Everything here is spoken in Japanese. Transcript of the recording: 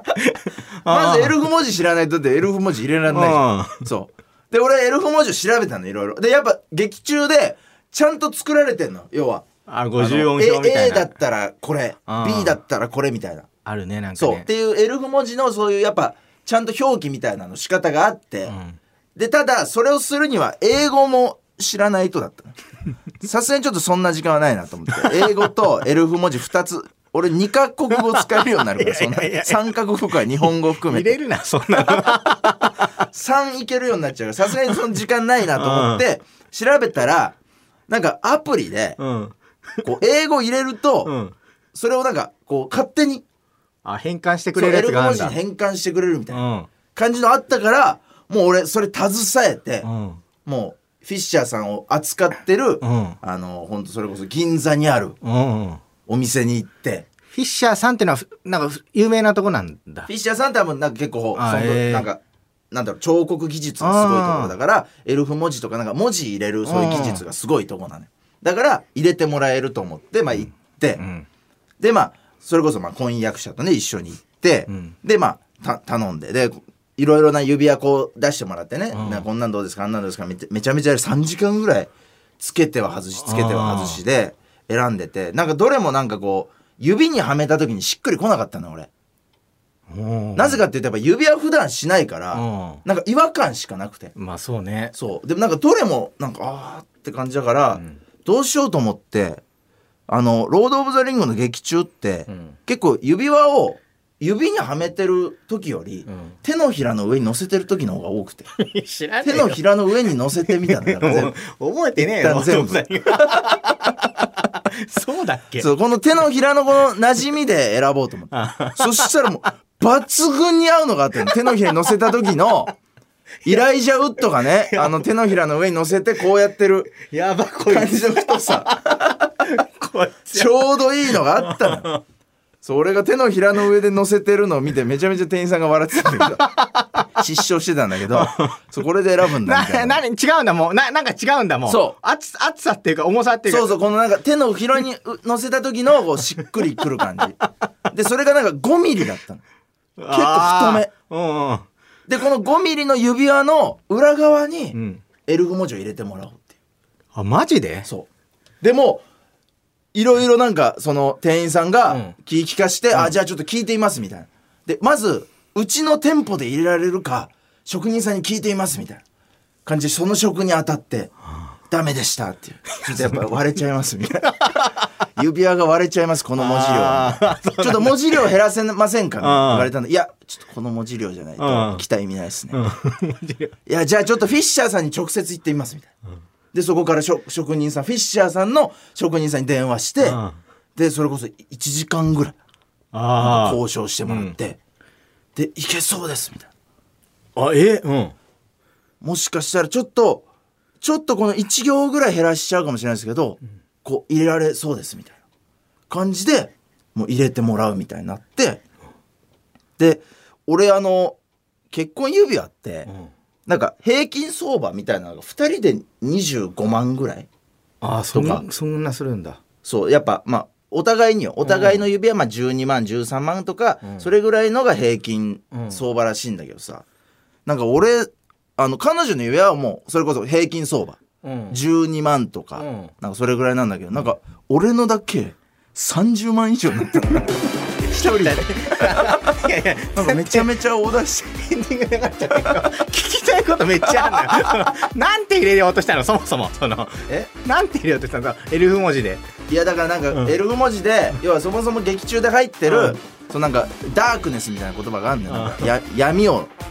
まずエフルフ文字知らないとだってエルフ文字入れられないじゃん。そう。で、俺はエルフ文字を調べたの、いろいろ。で、やっぱ劇中でちゃんと作られてんの、要は。あ50音表あみのた A, い A だなったらこれ、うん B だったらこれみたいな。あるねなんかそう、ねっていうエルフ文字のそういうやっぱちゃんと表記みたいなの仕方があって、んでただそれをするには英語も知らないとだ ったのさすがにちょっとそんな時間はないなと思って英語とエルフ文字2つ俺2カ国語使えるようになるからいやいやいやそんな3カ国語から日本語含め入てれるなそんなの3いけるようになっちゃうからさすがにその時間ないなと思って調べたらなんかアプリでうんこう英語入れるうとんそれをなんかこう勝手にあ変換してくそうれるエやルつフが文あるん字だに変換してくれるみたいな。う感じのあったからもう俺それ携えて、んうんもうフィッシャーさんを扱ってる、うんあの本当それこそ銀座にあるうんお店に行ってフィッシャーさんってのはふなんかふ有名なとこなんだフィッシャーさんって多分なんか結構あそのええなんかなんだろう彫刻技術がすごいところだからエルフ文字とかなんか文字入れるそういう技術がすごいところなのよだから入れてもらえると思ってまあ行って、んでまあそれこそまあ婚約者とね一緒に行って、んでまあた頼んででいろいろな指輪こう出してもらってね、うんなこんなんどうですかあんなんどうですかめちゃめちゃめちゃ3時間ぐらいつけては外しつけては外しで選んでてなんかどれもなんかこう指にはめた時にしっくりこなかったの俺、ななぜかって言うとやっぱ指輪普段しないから、うんなんか違和感しかなくてまあそうねそうでもなんかどれもなんかあーって感じだから、んどうしようと思ってあの「ロード・オブ・ザ・リング」の劇中って、うん結構指輪を指にはめてる時より、うん手のひらの上に乗せてる時の方が多くて 知ら手のひ らの上に乗せてみたいなのが全部覚えてねえ一旦よ全部本当に そうだっけそう、この手のひらのこの馴染みで選ぼうと思って。あそしたらもう、抜群に合うのがあったの。手のひらに乗せた時 の、イライジャウッドがね、あの手のひらの上に乗せてこうやってるやばこい感つじの太さ、こいつちょうどいいのがあったのよ。そう、俺が手のひらの上で乗せてるのを見て、めちゃめちゃ店員さんが笑ってたんだけど、失笑してたんだけど、そう、これで選ぶんだみたなな。い何違うんだもうななんか違うんだもうそう厚厚さっていうか重さっていうかそうそう、このなんか手のひらにう乗せた時の、こう、しっくりくる感じ。で、それがなんか5ミリだったの。結構太めうんうんでこの5ミリの指輪の裏側うにんエルゴ文字を入れてもらおうっていあマジでうそうでもいろいろなんかその店員さんうがん聞き聞かして、あじゃあちょっと聞いていますみたいなでまずうちの店舗で入れられるか職人さんに聞いていますみたいな感じでその職に当たってダメでしたっていうちょっとやっぱ割れちゃいますみたいな 指輪が割れちゃいますこの文字量あ ーちょっと文字量減らせませんかねうん言われたんでいやちょっとこの文字量じゃないと期待意味ないですね、いや、じゃあちょっとフィッシャーさんに直接行ってみます、みたいな。で、そこからしょ職人さん、フィッシャーさんの職人さんに電話して、うんで、それこそ1時間ぐらいあ交渉してもらって、で、いけそうです、みたいな。ああえうんもしかしたらちょっと、ちょっとこの1行ぐらい減らしちゃうかもしれないですけど、こう入れられそうです、みたいな感じで、もう入れてもらうみたいになって、で、俺あの、結婚指輪って、なんか平均相場みたいなのが2人で25万ぐらいあそんとなそんなするん だそうやっぱまあお互いによお互いの指輪まあ12万13万とか、それぐらいのが平均うん相場らしいんだけどさ、なんか俺あの彼女の指輪はもうそれこそ平均相場うん12万とか、うんなんかそれぐらいなんだけどなんか俺のだけ30万以上にな ったの一人でいやいやなんかめちゃめちゃオーダーしてエンディング流れちゃって聞きたいことめっちゃあるのよ なんて入れようとしたのそもそもそのえなんて入れようとしたのエルフ文字でいやだからなんうかんエルフ文字で、要はそもそも劇中で入ってる、うんそのなんかダークネスみたいな言葉があるんだよ、うんなんかや闇を